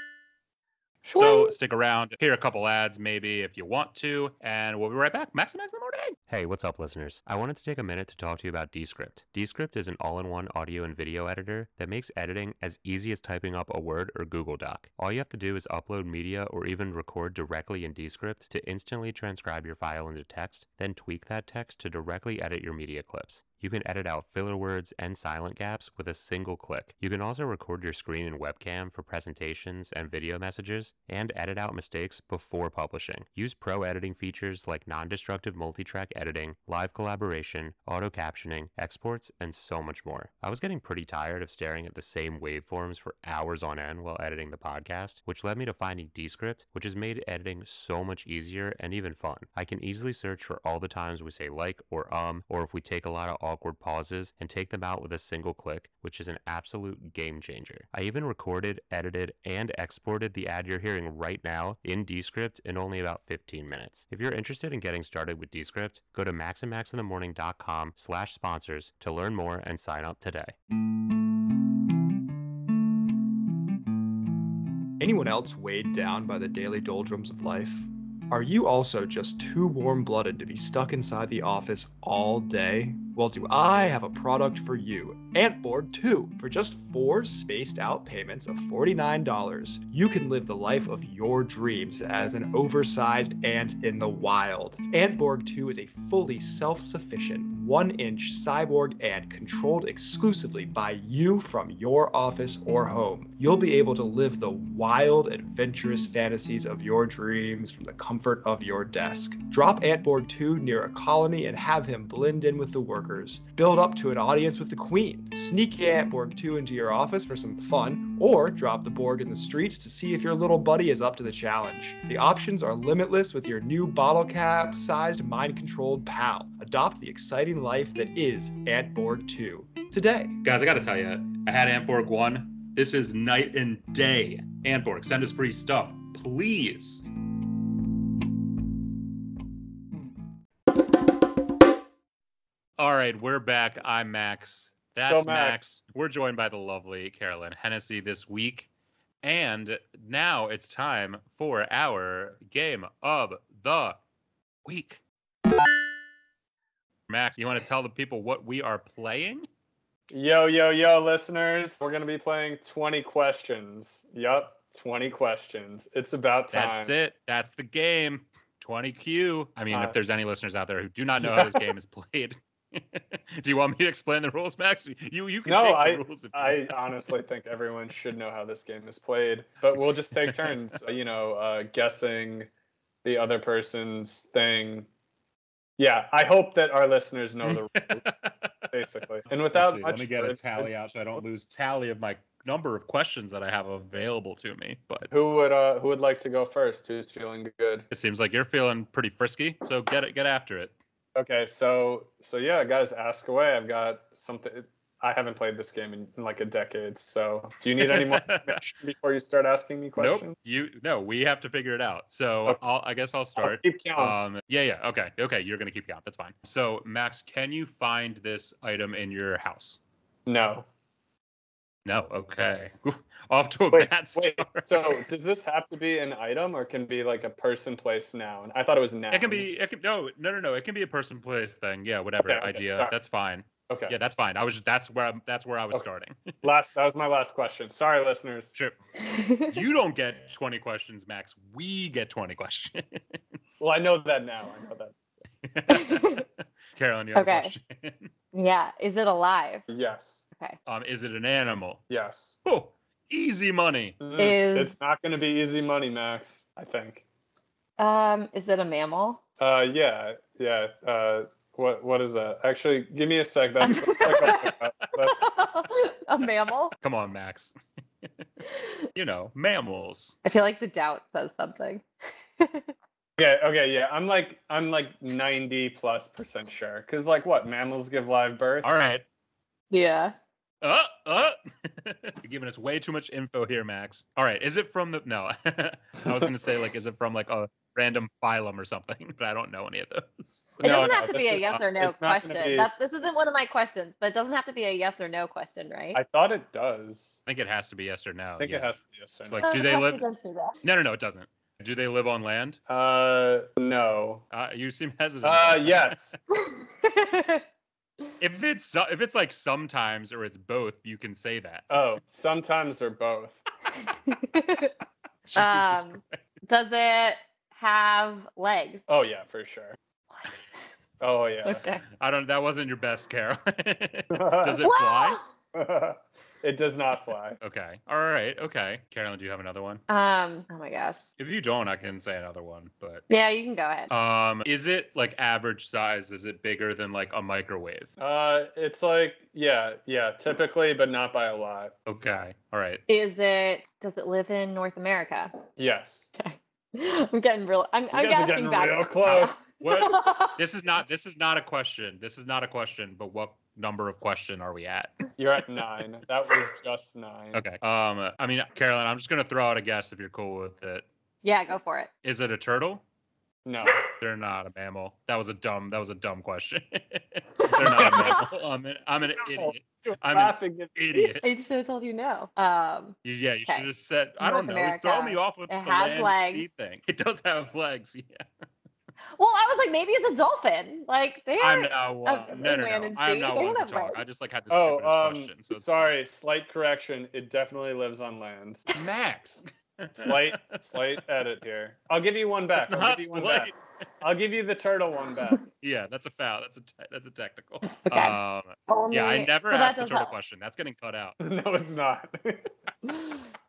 So stick around, hear a couple ads maybe if you want to, and we'll be right back. Maximize the morning. Hey, what's up, listeners? I wanted to take a minute to talk to you about Descript. Descript is an all in one audio and video editor that makes editing as easy as typing up a Word or Google Doc. All you have to do is upload media or even record directly in Descript to instantly transcribe your file into text, then tweak that text to directly edit your media clips. You can edit out filler words and silent gaps with a single click. You can also record your screen and webcam for presentations and video messages and edit out mistakes before publishing. Use pro editing features like non destructive multi track editing, live collaboration, auto captioning, exports, and so much more. I was getting pretty tired of staring at the same waveforms for hours on end while editing the podcast, which led me to finding Descript, which has made editing so much easier and even fun. I can easily search for all the times we say like or um, or if we take a lot of awkward pauses and take them out with a single click, which is an absolute game changer. I even recorded, edited, and exported the ad you're hearing right now in Descript in only about 15 minutes. If you're interested in getting started with Descript, go to maxandmaxinthemorning.com slash sponsors to learn more and sign up today. Anyone else weighed down by the daily doldrums of life? Are you also just too warm blooded to be stuck inside the office all day? Well, do I have a product for you? Antboard 2. For just four spaced out payments of $49, you can live the life of your dreams as an oversized ant in the wild. Antborg 2 is a fully self sufficient, one inch cyborg ant controlled exclusively by you from your office or home. You'll be able to live the wild, adventurous fantasies of your dreams from the comfort of your desk. Drop Antborg 2 near a colony and have him blend in with the workers. Build up to an audience with the queen. Sneak Antborg 2 into your office for some fun, or drop the Borg in the streets to see if your little buddy is up to the challenge. The options are limitless with your new bottle cap sized mind controlled pal. Adopt the exciting life that is Antborg 2 today. Guys, I gotta tell you, I had Antborg 1. This is night and day Anborg, send us free stuff, please. All right, we're back. I'm Max. That's Still Max. Max. We're joined by the lovely Carolyn Hennessy this week. And now it's time for our game of the week. Max, you want to tell the people what we are playing? Yo, yo, yo, listeners. We're going to be playing 20 questions. Yup, 20 questions. It's about time. That's it. That's the game. 20Q. I mean, Uh, if there's any listeners out there who do not know how this game is played, do you want me to explain the rules, Max? You you can No, take the I- rules. If you I want. honestly think everyone should know how this game is played, but we'll just take turns, uh, you know, uh, guessing the other person's thing. Yeah, I hope that our listeners know the rules, basically. And without Actually, much let me get a further- tally out so I don't lose tally of my number of questions that I have available to me. But Who would uh, who would like to go first? Who's feeling good? it seems like you're feeling pretty frisky, so get it, get after it. Okay, so so yeah, guys, ask away. I've got something. I haven't played this game in, in like a decade. So, do you need any more information before you start asking me questions? Nope, you no, we have to figure it out. So Okay. I'll, I guess I'll I'll start. Keep count. Um, yeah, yeah. Okay, okay. You're gonna keep count. That's fine. So Max, can you find this item in your house? no. No. Okay. Oof, Off to a Wait, bad start. wait, So, does this have to be an item or can be like a person, place, noun? I thought it was noun. It can be. It can no, no, no, no. It can be a person, place, thing. Yeah, whatever. Okay, okay, idea. sorry. That's fine. Okay. Yeah, that's fine. I was just. That's where. I'm, that's where I was Okay. starting. Last. That was my last question. Sorry, listeners. Sure. You don't get 20 questions, Max. We get 20 questions. Well, I know that now. I know that. Carolyn, you have Okay. a question. yeah. Is it alive? Yes. Okay. Um, is it an animal? Yes. Oh, easy money. Mm, Is- It's not going to be easy money, Max. I think. Um, is it a mammal? Uh, yeah, yeah. Uh, what what is that? Actually, give me a sec. That's, that's like a- that's a mammal? Come on, Max. You know, mammals. I feel like the doubt says something. okay. Okay, yeah. I'm like I'm like ninety plus percent sure. Cause like what mammals give live birth? All right. yeah. Uh, uh. You're giving us way too much info here, Max. All right. Is it from the. No. I was going to say, like, is it from, like, a random phylum or something? But I don't know any of those. It No, doesn't no, have to be this a is- yes or no it's not gonna question. be- That, this isn't one of my questions, but it doesn't have to be a yes or no question, right? I thought it does. I think it has to be yes or no. I think it yeah. has to be yes or It's no. like- No, do the they question live- doesn't say that. No, no, no, it doesn't. Do they live on land? uh, no. Uh, you seem hesitant. Uh, about that. yes. If it's so- if it's like sometimes or it's both, you can say that. Oh, sometimes they're both. Jesus. um, does it have legs? Oh yeah, for sure. Oh yeah. okay. I don't. That wasn't your best, Carol. does it Whoa! fly? it does not fly. Okay. All right. Okay. Carolyn, do you have another one? Um. Oh my gosh. If you don't, I can say another one. But Yeah, you can go ahead. Oh. um, is it like average size? Is it bigger than like a microwave? Uh, it's like yeah, yeah. Typically, but not by a lot. Okay. All right. Is it? Does it live in North America? Yes. I'm getting real. I'm, guys I'm are asking getting back. real close. What? This is not. This is not a question. This is not a question. But what number of question are we at? You're at nine. That was just nine. Okay. Um, I mean, Carolyn, I'm just gonna throw out a guess if you're cool with it. yeah, go for it. Is it a turtle? No. They're not a mammal. That was a dumb. That was a dumb question. They're not a mammal. I'm an, I'm an idiot. I'm an laughing at Idiot. I should have told you no. Um. You- Yeah, you Okay. should have said. I don't North know. It's throwing me America. off with It the has land legs. sea thing. It does have legs. Yeah. Well, I was like, maybe it's a dolphin. Like they are. I'm not one. uh, no, no, land no. and I am sea, not they one to have talk. legs. I just like had the Oh, stupidest um, question. So it's- sorry. Slight correction. It definitely lives on land. Max. Slight, slight edit here. I'll give you one back. That's I'll not give you one slight. back. I'll give you the turtle one back. Yeah, that's a foul. That's a te- that's a technical. Okay. Um, Only, yeah, I never so that asked the does turtle not- question. That's getting cut out. no, it's not.